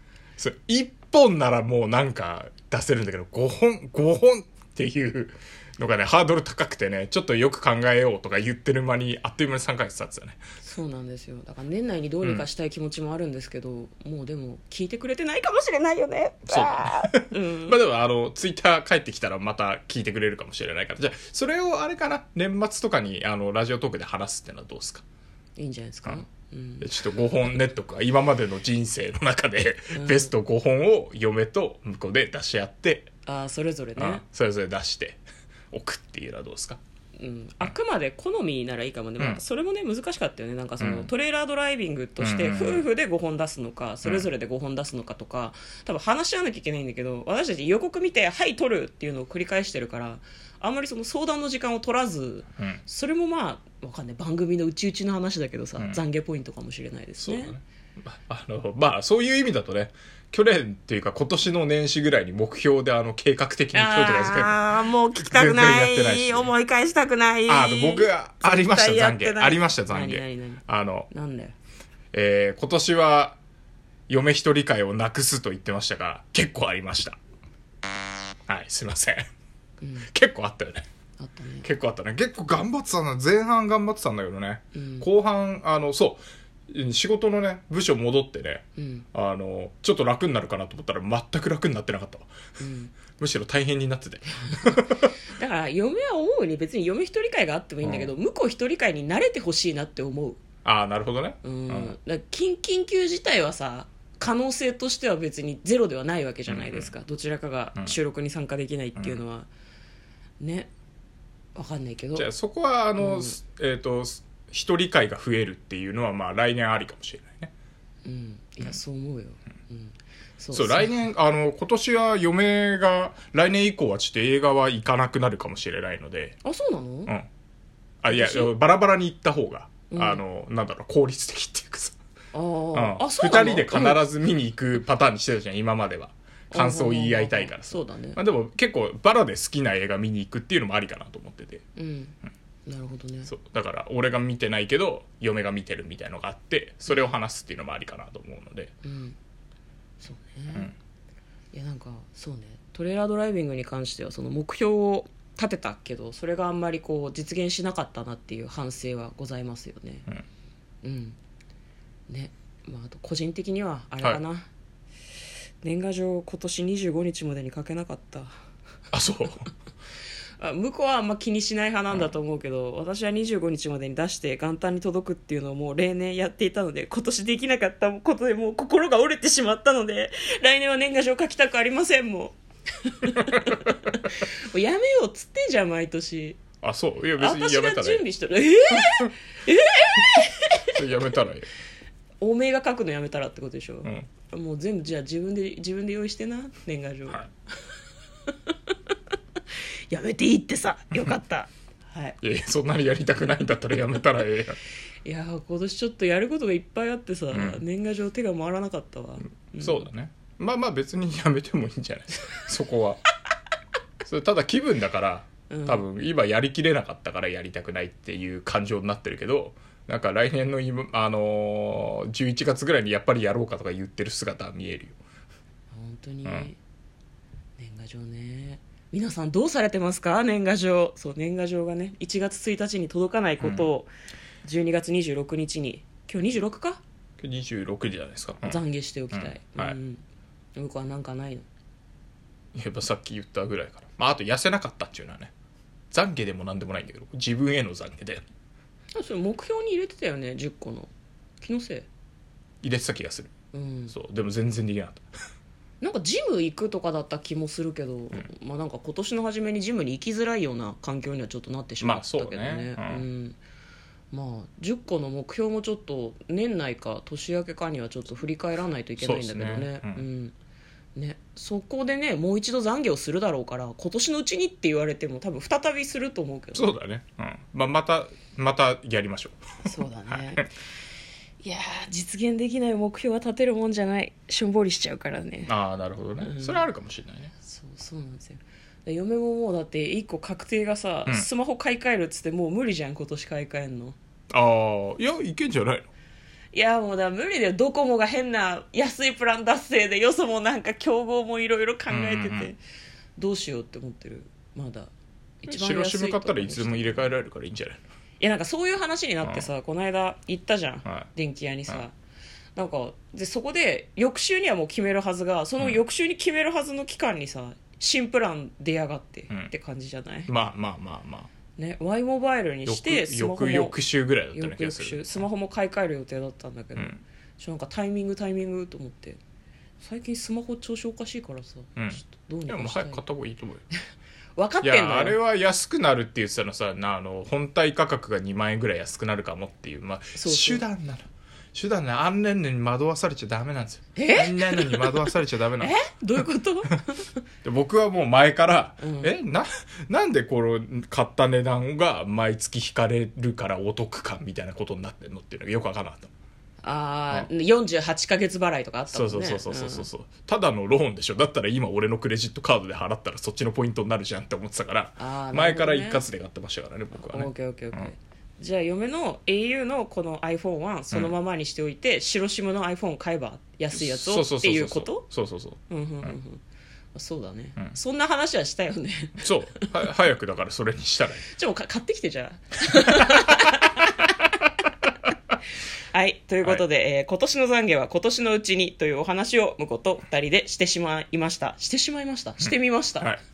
そう1本ならもうなんか出せるんだけど5本5本っていうのがねハードル高くてねちょっとよく考えようとか言ってる間にあっという間に3ヶ月経ってたねそうなんですよだから年内にどうにかしたい気持ちもあるんですけど、もうでも聞いてくれてないかもしれないよねそうあーうんまあでもあのツイッター帰ってきたらまた聞いてくれるかもしれないからじゃあそれをあれかな年末とかにあのラジオトークで話すってのはどうですかいいんじゃないですか、うんでちょっと5本ネットか今までの人生の中でベスト5本を嫁と向こうで出し合ってああそれぞれうんね、それぞれ出して おくっていうのはどうですかうん、あくまで好みならいいかもね、まうあ、んそれもね難しかったよねなんかその、うんトレーラードライビングとしてうん夫婦で5本出すのかそれぞれで5本出すのかとか多分話し合わなきゃいけないんだけど私たち予告見て「はい撮る」っていうのを繰り返してるからあんまりその相談の時間を取らずうんそれもまあわかんない番組のうちうちの話だけどさ、うん懺悔ポイントかもしれないですそうねだねま あのまあそういう意味だとね去年っていうか今年の年始ぐらいに目標であの計画的に撮るとかですかああもう聞きたくない全然やってないし思い返したくないあの僕ありま絶した対やっ懺てない悔ありました懺何何何悔あのなんだよえー今年は嫁一人会をなくすと言ってましたが、結構ありました。はい、すいません。うん 結構あったよね。あったね結構あったね。結構頑張ってたな。前半頑張ってたんだけどね。うん後半、あの、そう、仕事のね、部署戻ってね、うんあの、ちょっと楽になるかなと思ったら全く楽になってなかったわ。うん むしろ大変になってて。だから嫁は思うに別に嫁一人会があってもいいんだけど、向こう一人会に慣れてほしいなって思うああ、なるほどね。うん、うんだから緊緊急事態はさ可能性としては別にゼロではないわけじゃないですか、どちらかが収録に参加できないっていうのは、ねわかんないけどじゃあそこはあの、うんすえっ、とす一人会が増えるっていうのはまあ来年ありかもしれないねうん、いやそう思うよ、うん、そそう来年あの今年は嫁が来年以降はちょっと映画は行かなくなるかもしれないのであそうなの、うんあいや私バラバラに行った方が、うんあのなんだろう効率的っていうかさ、あうん、ー、あそうな2の人でうん必ず見に行くパターンにしてたじゃん今までは感想を言い合いたいからさ、そうだねまあ、でも結構バラで好きな映画見に行くっていうのもありかなと思っててうんなるほどねそうだから俺が見てないけど嫁が見てるみたいのがあってそれを話すっていうのもありかなと思うのでうんそうね、うんいやなんかそうねトレーラードライビングに関してはその目標を立てたけどそれがあんまりこう実現しなかったなっていう反省はございますよねうん、ねまああと個人的にはあれかな、年賀状今年25日までに書けなかったあそうあ向こうはあんま気にしない派なんだと思うけど、私は25日までに出して元旦に届くっていうのをもう例年やっていたので今年できなかったことでもう心が折れてしまったので来年は年賀状書きたくありませ んもんもうやめようっつってんじゃん毎年あそういや別に私やがめたら準い備しとるえー、いやめたらいい、おめえが書くのやめたらってことでしょう、んもう全部じゃあ自分で自分で用意してな年賀状、はやめていいってさよかったはいい、いやいやそんなにやりたくないんだったらやめたらええやんいやー今年ちょっとやることがいっぱいあってさ、ん年賀状手が回らなかったわ、んそうだねまあまあ別にやめてもいいんじゃない そこはそれただ気分だからうん多分今やりきれなかったからやりたくないっていう感情になってるけどなんか来年の今、あのー11月ぐらいにやっぱりやろうかとか言ってる姿は見えるよ本当に、うん年賀状ね皆さんどうされてますか年賀状そう年賀状がね1月1日に届かないことを12月26日に今日26か、 26時じゃないですか、うん懺悔しておきたい、うんはいん向こうはなんかないのやっぱさっき言ったぐらいから、まあ、あと痩せなかったっていうのはね懺悔でも何でもないんだけど自分への懺悔であそれ目標に入れてたよね10個の気のせい入れてた気がするうんそうでも全然できなかったなんかジム行くとかだった気もするけど、まあなんか今年の初めにジムに行きづらいような環境にはちょっとなってしまったけどね,、、まあそうねうんまあ10個の目標もちょっと年内か年明けかにはちょっと振り返らないといけないんだけどそうねですねううんねそこでねもう一度懺悔をするだろうから今年のうちにって言われても多分再びすると思うけどそうだね、うんまあ、またまたやりましょそうだねいやー実現できない目標は立てるもんじゃないしょんぼりしちゃうからねうああなるほどね、うんそれあるかもしれないねそうそうなんですよで嫁ももうだって一個確定がさ、うんスマホ買い替えるっつってもう無理じゃん今年買い替えんのああいやいけんじゃないのいやもうだ無理だよドコモが変な安いプラン達成でよそもなんか競合もいろいろ考えてて、うんうんうんどうしようって思ってるまだ白安いシム買ったらいつでも入れ替えられるからいいんじゃないいやなんかそういう話になってさ、この間行ったじゃん、はい電気屋にさ、はいなんかでそこで翌週にはもう決めるはずがその翌週に決めるはずの期間にさ新プラン出やがって、うんって感じじゃないのまあまあまあまあね、Y モバイルによしてくスマよホもく翌週ぐらいだったような翌気々がする週スマホも買い替える予定だったんだけど、うんちょっとなんかタイミングタイミングと思って最近スマホ調子おかしいからさ、うんちょっといどやうにもうかした早いく買った方がいいと思うよ分かっいてんのやあれよは安くなるって言ってたのさなあの本体価格が2万円ぐらい安くなるかもっていうまあうそう手段なの手段なのあんなのに惑わされちゃダメなんですよえあんなのに惑わされちゃダメなのどういうこと で僕はもう前から、うんえななんでこの買った値段が毎月引かれるからお得感みたいなことになってんのっていうのがよくわからなかったああ48か月払いとかあったそもうんねそうそうそうそうそう、うただのローンでしょだったら今俺のクレジットカードで払ったらそっちのポイントになるじゃんって思ってたかあーなるほどら、ね前から一括で買ってましたからね僕はうん、オねッケーオッケーオッケー、うんじゃあ嫁の au のこの iPhone はそのままにしておいて、白シムの iPhone 買えば安いやつをっていうことそうそうそううんうんうんうんそうだね、うんそんな話はしたよねそうは 早くだからそれにしたらいいちょっとか買ってきて じゃあはいということで、えー今年の懺悔は今年のうちに」というお話を婿と二人でしてしまいましたしてしまいましたしてみました、はい